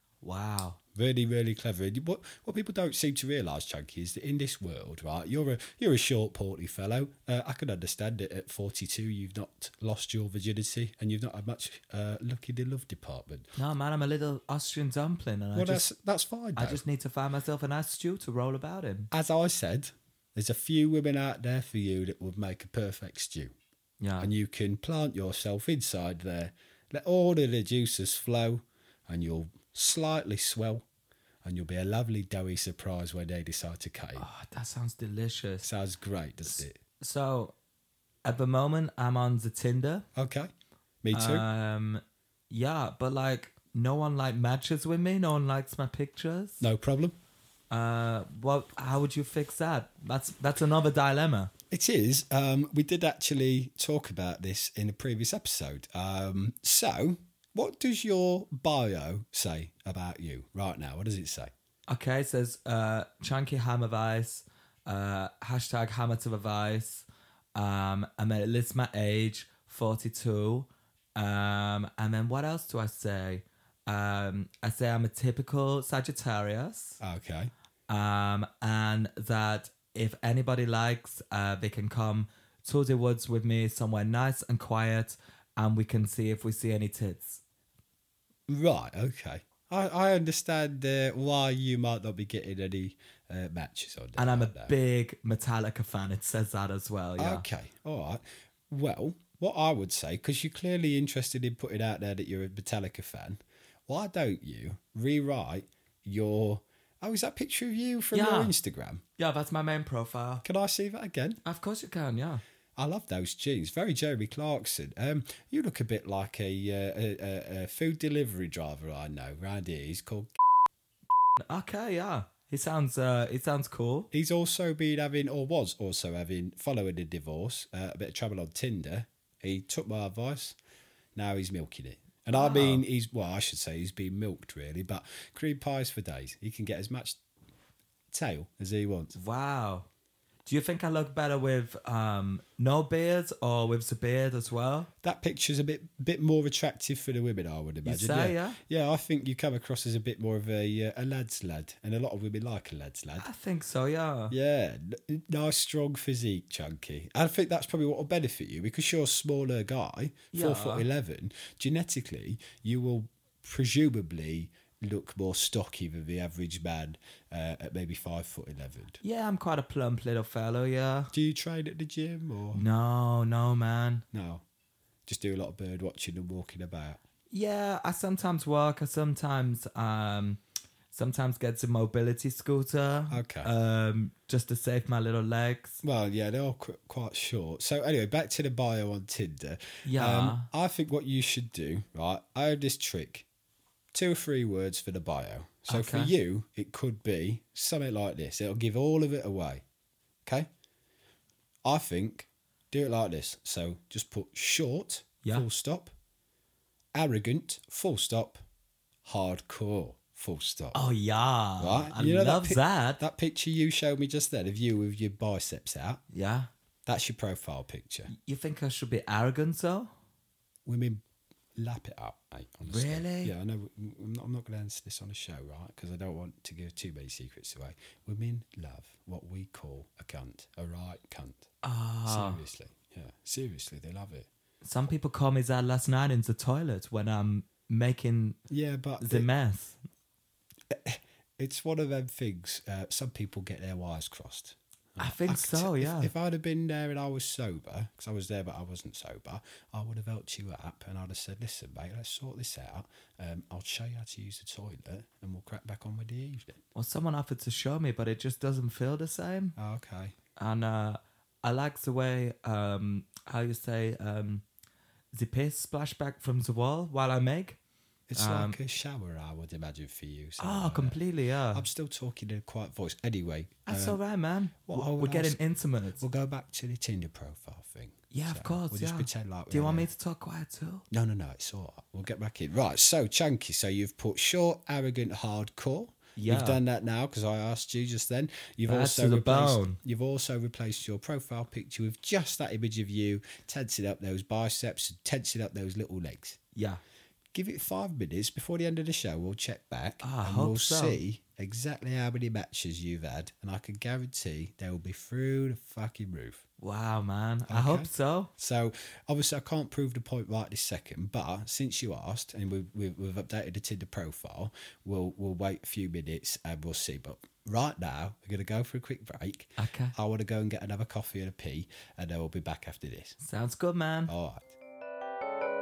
Wow. Really, really clever. And What what people don't seem to realise, Chunky, is that in this world, right, you're a you're a short, portly fellow. Uh, I can understand it. At 42, you've not lost your virginity, and you've not had much uh, luck in the love department. No, man, I'm a little Austrian dumpling, and I well, just that's that's fine. I though. just need to find myself a nice stew to roll about in. as I said, there's a few women out there for you that would make a perfect stew, Yeah. and you can plant yourself inside there. Let all of the juices flow, and you'll slightly swell, and you'll be a lovely doughy surprise when they decide to cut it. Oh, that sounds delicious. Sounds great, doesn't it? So, at the moment, I'm on the Tinder. Okay. Me too. Um, yeah, but like, no one like matches with me. No one likes my pictures. no problem. Uh, what? How would you fix that? That's that's another dilemma. It is. Um, we did actually talk about this in a previous episode. Um, so, what does your bio say about you right now? What does it say? Okay, it says uh, chunky hammer vice, uh, hashtag hammer to the vice. Um, and then it lists my age, 42. Um, and then what else do I say? Um, I say I'm a typical Sagittarius. Okay. Um, and that if anybody likes, uh, they can come to the woods with me somewhere nice and quiet, and we can see if we see any tits. Right. Okay. I, I understand uh, why you might not be getting any uh, matches on. And I'm a right now. big Metallica fan. It says that as well. Yeah. Okay, all right. Well, what I would say, because you're clearly interested in putting out there that you're a Metallica fan, why don't you rewrite your? Oh, is that picture of you from your Yeah. Instagram? Yeah, that's my main profile. Can I see that again? Of course you can, yeah. I love those jeans. Very Jeremy Clarkson. Um, you look a bit like a, uh, a, a, a food delivery driver I know round here. He's called. Okay, yeah. He sounds uh it sounds cool. He's also been having, or was also having, following a divorce, uh, a bit of trouble on Tinder. He took my advice. Now he's milking it. And I mean, he's, well, I should say he's been milked really, but cream pies for days. He can get as much tail as he wants. Wow. Do you think I look better with um no beard or with the beard as well? That picture's a bit bit more attractive for the women, I would imagine. say, yeah. Yeah, I think you come across as a bit more of a, uh, a lad's lad, and a lot of women like a lad's lad. I think so, yeah. Yeah, n- nice strong physique, chunky. And I think that's probably what will benefit you because you're a smaller guy, four Yeah. foot eleven. Genetically, you will presumably look more stocky than the average man uh, at maybe five foot eleven. Yeah, I'm quite a plump little fellow, yeah. Do you train at the gym or No, no man. no? Just do a lot of bird watching and walking about. Yeah, I sometimes walk, I sometimes um sometimes get the mobility scooter. Okay. Um just to save my little legs. Well, yeah, they're all qu- quite short. So anyway, back to the bio on Tinder. Yeah. Um, I think what you should do, right? I have this trick: two or three words for the bio. So for Okay. you, it could be something like this. It'll give all of it away. Okay. I think do it like this. So just put short, Yeah. full stop, arrogant, full stop, hardcore, full stop. Oh yeah. Right? I You know that love pic- that. That picture you showed me just then of you with your biceps out. Yeah. That's your profile picture. You think I should be arrogant though? Women lap it up, mate. Honestly. Really? Yeah, I know. I'm not, I'm not going to answer this on a show, right? Because I don't want to give too many secrets away. Women love what we call a cunt, a right cunt. Ah. Seriously. Yeah, seriously, they love it. Some people call me that last night in the toilet when I'm making Yeah, but the it- mess. it's one of them things. Uh, some people get their wires crossed. I think so, If- yeah. If, I'd have been there and I was sober, because I was there but I wasn't sober, I would have helped you up and I'd have said, listen, mate, let's sort this out. Um, I'll show you how to use the toilet and we'll crack back on with the evening. well, someone offered to show me, but it just doesn't feel the same. Oh, okay. And uh, I like the way um, how you say um, the piss splashback from the wall while I make. It's Um, like a shower, I would imagine, for you. something Oh, like that. completely, yeah. I'm still talking in a quiet voice. Anyway, That's um, all right, man. what W- I would We're getting ask- intimate. we'll go back to the Tinder profile thing. yeah, So of course. We'll yeah. just pretend like Do you we're want there. me to talk quiet too? No, no, no. It's all right. We'll get back in. Right. So, Chunky, so you've put short, arrogant, hardcore. Yeah. You've done that now because I asked you just then. You've That's also to the replaced, bone. You've also replaced your profile picture with just that image of you tensing up those biceps and tensing up those little legs. Yeah. Give it five minutes before the end of the show. We'll check back Ah, I and hope we'll so. see exactly how many matches you've had, and I can guarantee they will be through the fucking roof. Wow, man. I hope Okay. so. So obviously, I can't prove the point right this second. But since you asked, and we've we've, we've updated the Tinder profile, we'll we'll wait a few minutes and we'll see. But right now, we're gonna go for a quick break. Okay. I want to go and get another coffee and a pee, and then we'll be back after this. Sounds good, man. All